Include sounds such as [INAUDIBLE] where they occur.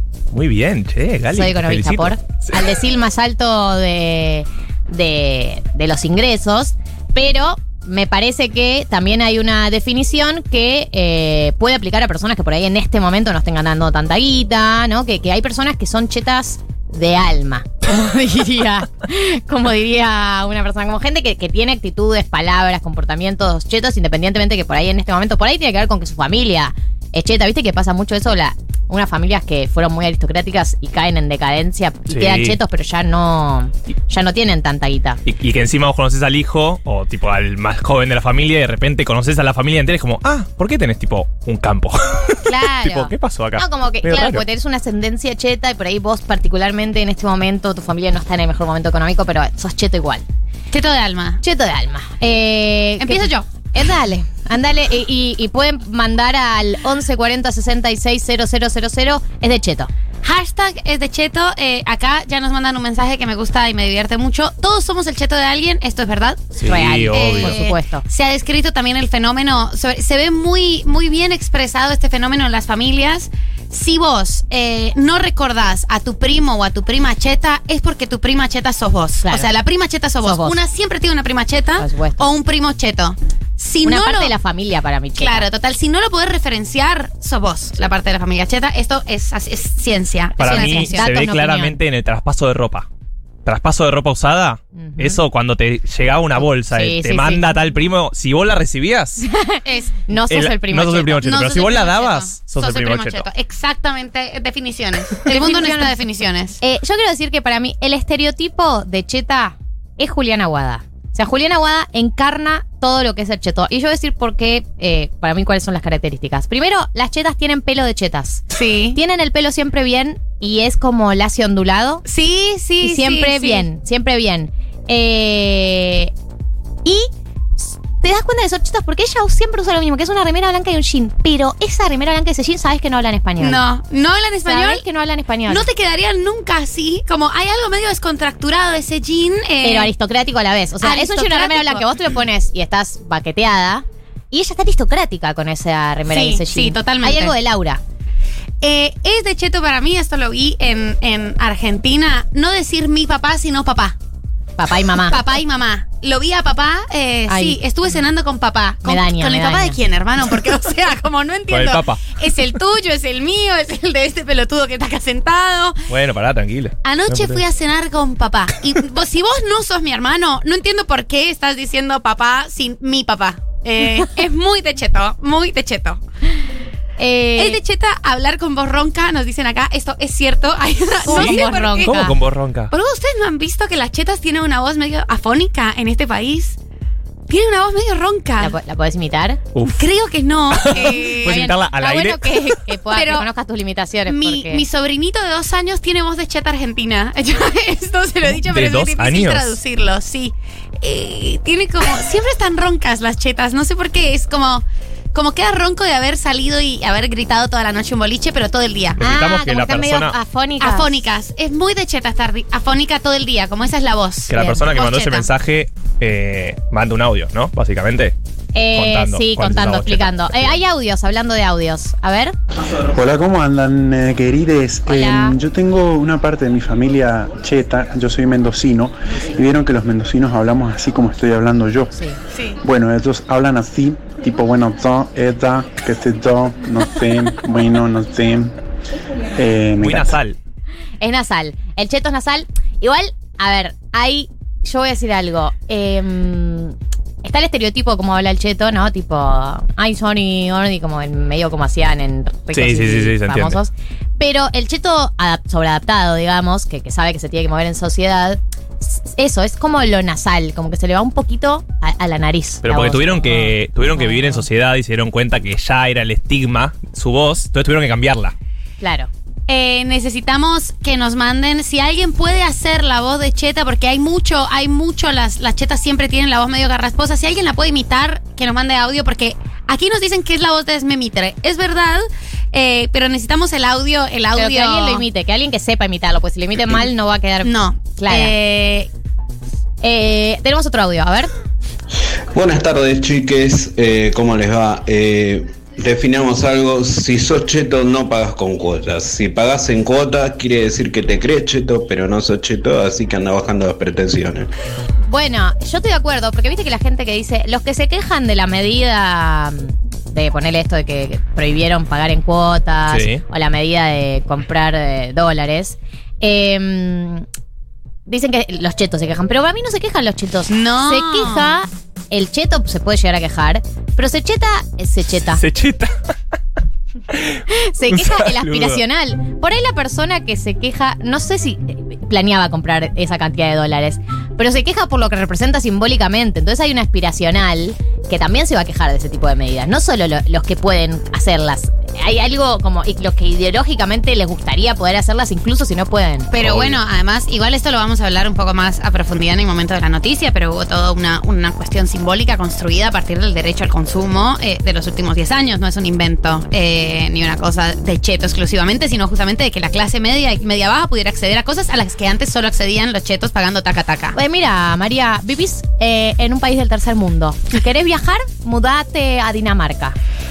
Muy bien, che, Gali. Soy te economista felicito. por. Sí. Al decil más alto de, de, de los ingresos, pero me parece que también hay una definición que eh, puede aplicar a personas que por ahí en este momento no estén ganando tanta guita, ¿no? Que, que hay personas que son chetas de alma, [LAUGHS] como diría, [LAUGHS] como diría una persona, como gente que, que tiene actitudes, palabras, comportamientos chetos, independientemente que por ahí en este momento, por ahí tiene que ver con que su familia es cheta, viste que pasa mucho eso, la, unas familias que fueron muy aristocráticas y caen en decadencia y Sí. quedan chetos, pero ya no, ya no tienen tanta guita. Y, y que encima vos conoces al hijo o tipo al más joven de la familia y de repente conoces a la familia entera y es como, ah, ¿por qué tenés tipo un campo? Claro. [LAUGHS] [LAUGHS] tipo, ¿qué pasó acá? No, como que, Medio claro, raro. porque tenés una ascendencia cheta y por ahí vos particularmente en este momento, tu familia no está en el mejor momento económico, pero sos cheto igual. Cheto de alma. Cheto de alma. Eh, Empiezo que- yo. Eh, dale, andale. Y, y- y pueden mandar al 1140 66 000. Es de Cheto. Hashtag es de Cheto. Eh, acá ya nos mandan un mensaje que me gusta y me divierte mucho. Todos somos el Cheto de alguien, esto es verdad. Sí, Real. obvio. Eh, Por supuesto. Se ha descrito también el fenómeno, sobre- se ve muy, muy bien expresado este fenómeno en las familias. Si vos eh, no recordás a tu primo o a tu prima cheta, es porque tu prima cheta sos vos. Claro. O sea, la prima cheta sos, Sos vos. vos. Una siempre tiene una prima cheta Por supuesto. o un primo cheto. Si Una no parte lo- de la familia para mí, Cheto. Claro, total. Si no lo podés referenciar, sos vos, la parte de la familia cheta. Esto es, así- es ciencia. Para es una mí ciencia. se Datos, ve no claramente en el traspaso de ropa. Traspaso de ropa usada, Ujú. eso cuando te llegaba una bolsa, Sí, de, te sí, manda sí. tal primo, si vos la recibías, [LAUGHS] Es- [LAUGHS] No sos el, primo no sos el primo Cheto. cheto, no pero sos si el vos la primo dabas, cheto. sos, el primo cheto. Exactamente. eh, [LAUGHS] Definiciones. El mundo no está de definiciones. Eh, yo quiero decir que para mí el estereotipo de Cheta es Julián Aguada. O sea, Julián Aguada encarna todo lo que es el cheto. Y yo voy a decir por qué, eh, para mí, cuáles son las características. Primero, las chetas tienen pelo de chetas. Sí. Tienen el pelo siempre bien y es como lacio ondulado. Sí, sí. y siempre sí, sí. bien, siempre bien. Eh, y s- te das cuenta de esos chetas porque ella siempre usa lo mismo, que es una remera blanca y un jean. Pero esa remera blanca y ese jean sabes que no hablan español. No, no hablan español. Sabés que no hablan español. No te quedaría nunca así. Como hay algo medio descontracturado de ese jean. eh, pero aristocrático a la vez. O sea, es un jean y una remera Aristocrático. blanca que vos te lo pones y estás baqueteada. Y ella está aristocrática con esa remera Sí, y ese sí, jean. totalmente. Hay algo de Laura. eh, es de cheto para mí. Esto lo vi en, en Argentina. No decir mi papá, sino papá. Papá y mamá. [LAUGHS] Papá y mamá. Lo vi a papá. eh, Ay. sí, estuve cenando con papá. Me ¿Con, daña, ¿Con el me papá daña. de quién, hermano? Porque, o sea, como no entiendo. papá. Es el tuyo, es el mío, es el de este pelotudo que está acá sentado. Bueno, pará, tranquila. Anoche fui a cenar con papá. Y vos- si vos no sos mi hermano, no entiendo por qué estás diciendo papá sin mi papá. Eh, es muy techeto, muy techeto. Eh, Es de cheta hablar con voz ronca, nos dicen acá, esto es cierto. Ay, [LAUGHS] no ¿Cómo sé con voz por qué. ronca? ¿Cómo con vos ronca? Pero ustedes no han visto que las chetas tienen una voz medio afónica en este país. Tienen una voz medio ¿la, ronca. po- la podés imitar? Uf. Creo que [LAUGHS] no. Eh, Pues Bien. imitarla al Está aire. Ah, bueno que, [LAUGHS] que puedas- que Pero conozcas tus limitaciones. mi, porque- mi sobrinito de dos años tiene voz de cheta argentina. [LAUGHS] Yo esto se lo he dicho, ¿De pero es muy dos difícil años? traducirlo, sí. Eh, tiene como. Siempre están roncas las chetas. No sé por qué. Es como. Como queda ronco de haber salido y haber gritado toda la noche un boliche, pero todo el día. Pero necesitamos ah, que como la están medio persona- afónicas. Afónicas. Es muy de cheta estar di- afónica todo el día, como esa es la voz. Que la Bien. persona que Vos mandó ese cheta. mensaje eh, manda un audio, ¿no? Básicamente. Eh, Contando, sí, ¿cuál es contando, esa voz que está? explicando. Eh, hay audios, hablando de audios. A ver. Hola, ¿cómo andan, eh, querides? Hola. Em, yo tengo una parte de mi familia cheta, yo soy mendocino, y vieron que los mendocinos hablamos así como estoy hablando yo. Sí. Sí. Bueno, ellos hablan así, tipo, bueno, to, eta, que te to, no sé, [LAUGHS] bueno, no sé. Eh, me Muy encanta. nasal. Es nasal. El cheto es nasal. Igual, a ver, hay. Yo voy a decir algo. Em, está el estereotipo como habla el cheto, ¿no? Tipo, ay, Sony, Ordi, como en medio como hacían en ricos Sí, y sí, sí, sí, se entiende. famosos. Pero el cheto adap- sobreadaptado, digamos, que, que sabe que se tiene que mover en sociedad, s- eso, es como lo nasal, como que se le va un poquito a, a la nariz. Pero la porque voz. tuvieron que, tuvieron que vivir en Ah. sociedad y se dieron cuenta que ya era el estigma, su voz, entonces tuvieron que cambiarla. Claro. Eh, necesitamos que nos manden si alguien puede hacer la voz de Cheta, porque hay mucho, hay mucho, las, las chetas siempre tienen la voz medio garrasposa. Si alguien la puede imitar, que nos mande audio, porque aquí nos dicen que es la voz de Esme Mitre. Es verdad, eh, pero necesitamos el audio, el audio. Pero que alguien lo imite, que alguien que sepa imitarlo, pues si lo imite mal no va a quedar. No, Clara. Eh, Eh, tenemos otro audio, a ver. Buenas tardes, chiques. Eh, ¿Cómo les va? Eh, definamos algo. Si sos cheto, no pagas con cuotas. Si pagas en cuotas, quiere decir que te crees cheto, pero no sos cheto, así que anda bajando las pretensiones. Bueno, yo estoy de acuerdo, porque viste que la gente que dice, los que se quejan de la medida mm, de ponerle esto de que prohibieron pagar en cuotas Sí. o la medida de comprar eh, dólares, em, dicen que los chetos se quejan, pero para mí no se quejan los chetos. No. Se queja, el cheto se puede llegar a quejar, pero se cheta, eh, se cheta. Se cheta. Se [LAUGHS] Un queja el saludo. aspiracional. Por ahí la persona que se queja, no sé si eh, planeaba comprar esa cantidad de dólares, pero se queja por lo que representa simbólicamente. Entonces hay un aspiracional que también se va a quejar de ese tipo de medidas. No solo lo- los que pueden hacerlas. Hay algo como y los que ideológicamente les gustaría poder hacerlas, incluso si no pueden. Pero Obvio. bueno, además, igual esto lo vamos a hablar un poco más a profundidad en el momento de la noticia, pero hubo toda una, una cuestión simbólica construida a partir del derecho al consumo eh, de los últimos 10 años. No es un invento eh, ni una cosa de cheto exclusivamente, sino justamente de que la clase media y media baja pudiera acceder a cosas a las que antes solo accedían los chetos pagando taca taca. Oye, Pues mira, María, vivís eh, en un país del tercer mundo. Si querés viajar, mudate a Dinamarca.